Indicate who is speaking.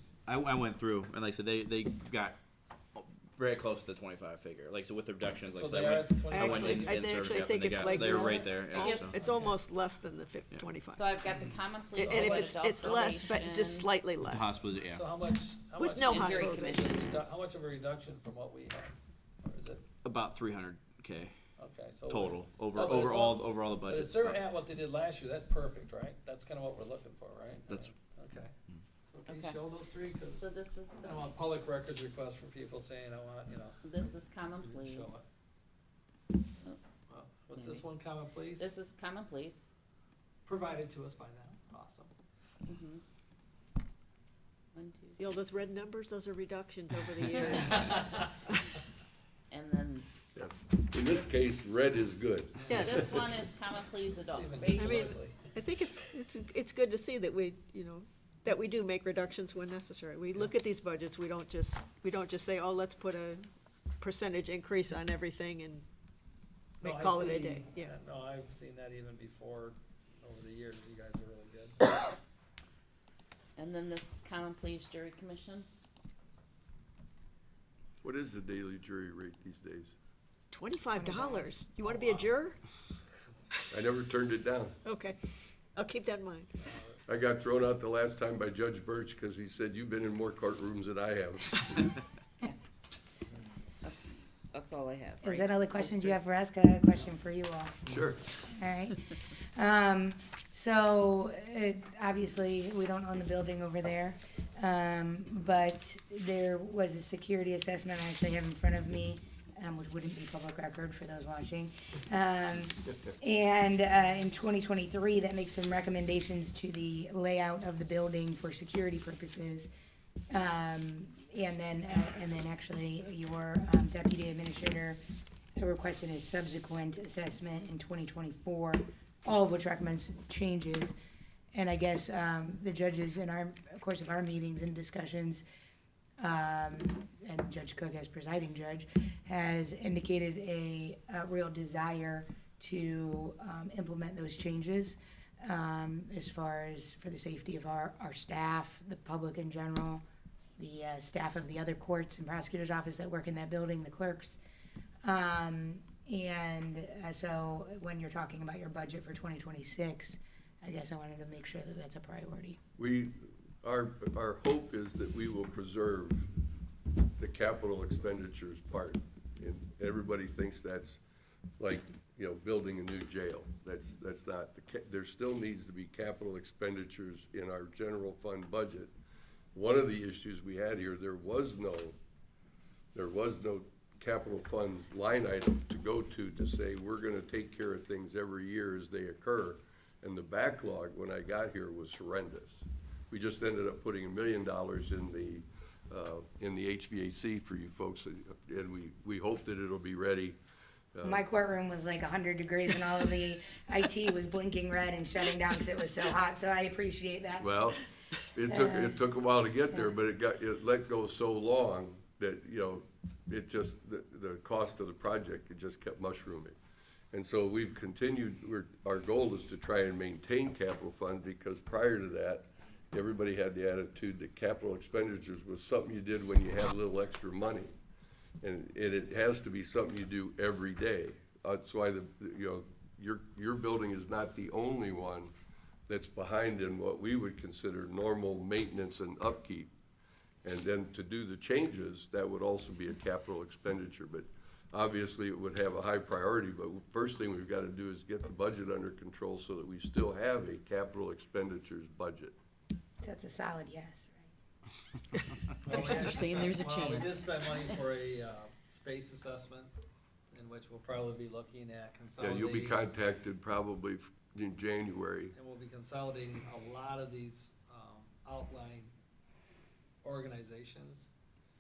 Speaker 1: I, I went through and like I said, they, they got very close to the twenty-five figure, like, so with the reductions, like,
Speaker 2: So
Speaker 1: so I
Speaker 2: they are at
Speaker 1: went,
Speaker 2: the
Speaker 1: I went
Speaker 2: twenty-five.
Speaker 3: Actually-
Speaker 1: in,
Speaker 3: I
Speaker 1: in
Speaker 3: think-
Speaker 1: Surf
Speaker 3: actually
Speaker 1: Def and
Speaker 3: think
Speaker 1: they
Speaker 3: it's
Speaker 1: got,
Speaker 3: like
Speaker 1: they were
Speaker 3: more-
Speaker 1: right there, yeah,
Speaker 3: Al-
Speaker 1: so.
Speaker 3: It's almost less than the fif-
Speaker 1: Yeah.
Speaker 3: twenty-five.
Speaker 4: So I've got the common
Speaker 3: And
Speaker 4: police.
Speaker 3: and if
Speaker 4: adult
Speaker 3: it's, it's less, but just
Speaker 4: probation,
Speaker 3: slightly
Speaker 1: The
Speaker 3: less.
Speaker 1: hospitals, yeah.
Speaker 2: So how much, how
Speaker 3: With
Speaker 2: much?
Speaker 3: no
Speaker 2: is it-
Speaker 4: Injury
Speaker 3: hospitalization.
Speaker 4: commission.
Speaker 2: redu- How much of a reduction from what we have? Or is it,
Speaker 1: About three hundred K
Speaker 2: okay, so.
Speaker 1: total, over,
Speaker 2: No, but Oh, it's all-
Speaker 1: overall, overall the
Speaker 2: But
Speaker 1: budget.
Speaker 2: if they're at what they did last year, that's perfect, right? That's kinda what we're looking for, right?
Speaker 1: That's-
Speaker 2: Okay. So can you
Speaker 4: Okay.
Speaker 2: show those three? Cause
Speaker 4: So this is,
Speaker 2: I don't want public records requests from people saying, I want, you know,
Speaker 4: the- this is common
Speaker 2: You can
Speaker 4: police.
Speaker 2: show well, what's this
Speaker 4: Maybe.
Speaker 2: one comment, please?
Speaker 4: This is common police.
Speaker 2: Provided to us by now, awesome.
Speaker 4: Mhm. One, two,
Speaker 3: You know, those red numbers, those are reductions over the years.
Speaker 4: and then
Speaker 5: In this case, red is good.
Speaker 3: Yeah,
Speaker 4: this one is common police
Speaker 2: It's
Speaker 4: adult
Speaker 2: even
Speaker 3: I
Speaker 4: probation.
Speaker 3: mean-
Speaker 2: ugly.
Speaker 3: I think it's, it's, it's good to see that we, you know, that we do make reductions when necessary. We look at these budgets, we don't just, we don't just say, oh, let's put a percentage increase on everything and
Speaker 2: No,
Speaker 3: make-
Speaker 2: I
Speaker 3: call it a
Speaker 2: see-
Speaker 3: day, yeah.
Speaker 2: No, I've seen that even before, over the years, you guys are really good.
Speaker 4: And then this is common police jury commission.
Speaker 5: What is the daily jury rate these days?
Speaker 3: twenty-five Oh, dollars. You wanna be a juror?
Speaker 5: I never turned it down.
Speaker 3: Okay, I'll keep that in mind.
Speaker 5: I got thrown out the last time by Judge Birch because he said, you've been in more courtrooms than I have.
Speaker 4: That's, that's all I have.
Speaker 6: Is
Speaker 4: right?
Speaker 6: that all the
Speaker 4: Those
Speaker 6: questions you
Speaker 4: three.
Speaker 6: have for us? 'Cause I have a question for you all.
Speaker 5: Sure.
Speaker 6: All right. Um, so, it, obviously, we don't own the building over there. Um, but there was a security assessment I actually have in front of me, um, which wouldn't be public record for those watching. Um, and, uh, in twenty twenty-three, that makes some recommendations to the layout of the building for security purposes. Um, and then, uh, and then actually your um, deputy administrator requested a subsequent assessment in twenty twenty-four, all of which recommends changes. And I guess, um, the judges in our, of course, of our meetings and discussions, um, and Judge Cook as presiding judge, has indicated a, a real desire to, um, implement those changes, um, as far as for the safety of our, our staff, the public in general, the, uh, staff of the other courts and prosecutor's office that work in that building, the clerks. Um, and, uh, so when you're talking about your budget for twenty twenty-six, I guess I wanted to make sure that that's a priority.
Speaker 5: We, our, our hope is that we will preserve the capital expenditures part. And everybody thinks that's like, you know, building a new jail. That's, that's not, the ca- there still needs to be capital expenditures in our general fund budget. One of the issues we had here, there was no, there was no capital funds line item to go to to say, we're gonna take care of things every year as they occur. And the backlog, when I got here, was horrendous. We just ended up putting a million dollars in the, uh, in the HVAC for you folks, and we, we hope that it'll be ready. uh,
Speaker 6: My courtroom was like 100 degrees, and all of the IT was blinking red and shutting down because it was so hot. So I appreciate that.
Speaker 5: Well, it took, it took a while to get there, but it got, it let go so long that, you know, it just, the, the cost of the project, it just kept mushrooming. And so we've continued, we're, our goal is to try and maintain capital fund, because prior to that, everybody had the attitude that capital expenditures was something you did when you had a little extra money. And, and it has to be something you do every day. Uh, That's why the, you know, your, your building is not the only one that's behind in what we would consider normal maintenance and upkeep. And then to do the changes, that would also be a capital expenditure, but obviously it would have a high priority. But first thing we've gotta do is get the budget under control so that we still have a capital expenditures budget.
Speaker 6: That's a solid yes.
Speaker 2: Well, we
Speaker 7: saying
Speaker 2: did
Speaker 7: there's a
Speaker 2: spend- well, We did
Speaker 7: chance.
Speaker 2: spend money for a, uh, space assessment, in which we'll probably be looking at
Speaker 5: Yeah,
Speaker 2: consolidating.
Speaker 5: you'll be contacted probably in January.
Speaker 2: And we'll be consolidating a lot of these, um, outlying organizations,